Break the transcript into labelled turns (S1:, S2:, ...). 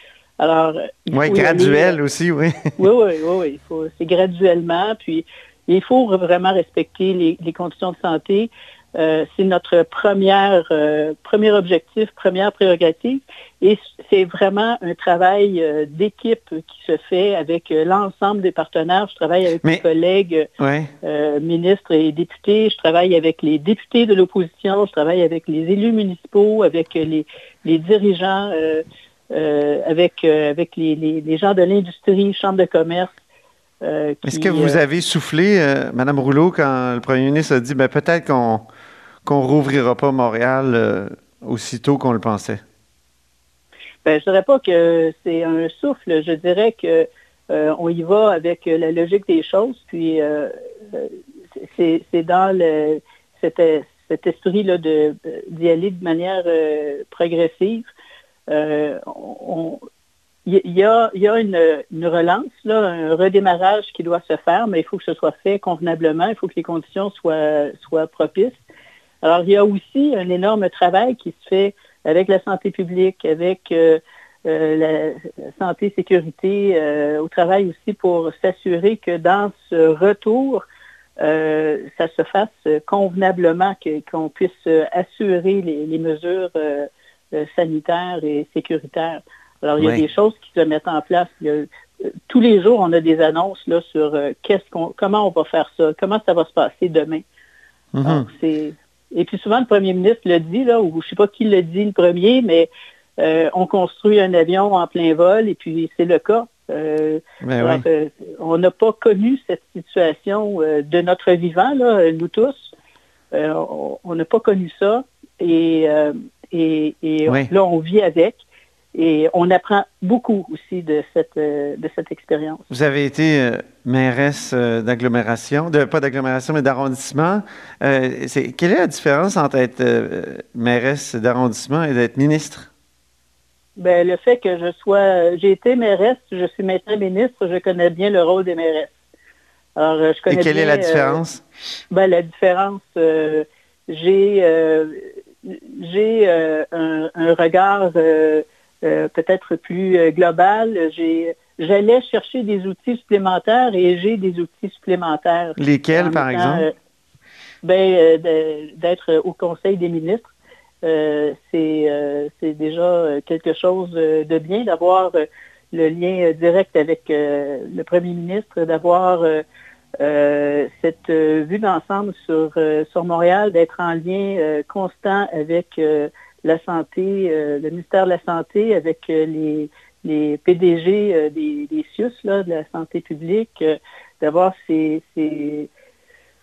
S1: Alors,
S2: oui, graduel euh, aussi, oui.
S1: oui, oui, oui, oui. C'est graduellement, puis il faut vraiment respecter les, les conditions de santé. Euh, c'est notre première, euh, premier objectif, première prérogative. Et c'est vraiment un travail euh, d'équipe qui se fait avec l'ensemble des partenaires. Je travaille avec mes collègues ministres et députés. Je travaille avec les députés de l'opposition. Je travaille avec les élus municipaux, avec les, les dirigeants, avec, avec les, les, gens de l'industrie, chambre de commerce.
S2: Est-ce que vous avez soufflé, Madame Rouleau, quand le premier ministre a dit ben, peut-être qu'on qu'on rouvrira pas Montréal aussitôt qu'on le pensait?
S1: Ben, je dirais pas que c'est un souffle. Je dirais que on y va avec la logique des choses. Puis c'est dans cet, esprit-là d'y aller de manière progressive. il y, a, y a une, une, relance, là, un redémarrage qui doit se faire, mais il faut que ce soit fait convenablement, il faut que les conditions soient, soient propices. Alors, il y a aussi un énorme travail qui se fait avec la santé publique, avec euh, euh, la santé sécurité, euh, au travail aussi pour s'assurer que dans ce retour, ça se fasse convenablement, qu'on puisse assurer les, mesures sanitaires et sécuritaires. Alors, il y a des choses qui se mettent en place. tous les jours, on a des annonces là, sur qu'est-ce qu'on, comment on va faire ça, comment ça va se passer demain. Mm-hmm. Et puis souvent, le premier ministre le dit, là, ou je ne sais pas qui le dit le premier, mais euh, on construit un avion en plein vol, et puis c'est le cas. Euh,
S2: ben
S1: euh, on n'a pas connu cette situation de notre vivant, là, nous tous. on n'a pas connu ça. Et, et, là, on vit avec. Et on apprend beaucoup aussi de cette, euh, de cette expérience.
S2: Vous avez été euh, mairesse euh, d'agglomération, de, pas d'agglomération, mais d'arrondissement. quelle est la différence entre être mairesse d'arrondissement et d'être ministre?
S1: Ben, le fait que je sois, j'ai été mairesse, je suis maintenant ministre, je connais bien le rôle des mairesses.
S2: Alors, je connais et quelle est la différence?
S1: Ben, la différence, j'ai, j'ai un, un, regard peut-être plus euh, global, j'allais chercher des outils supplémentaires et j'ai des outils supplémentaires.
S2: Lesquels, par exemple? Euh,
S1: ben, d'être au Conseil des ministres. c'est déjà quelque chose de bien d'avoir le lien direct avec le premier ministre, d'avoir cette vue d'ensemble sur, sur Montréal, d'être en lien constant avec la santé, euh, le ministère de la Santé avec euh, les, les PDG euh, des, des CIUS, là, de la santé publique, d'avoir ces, ces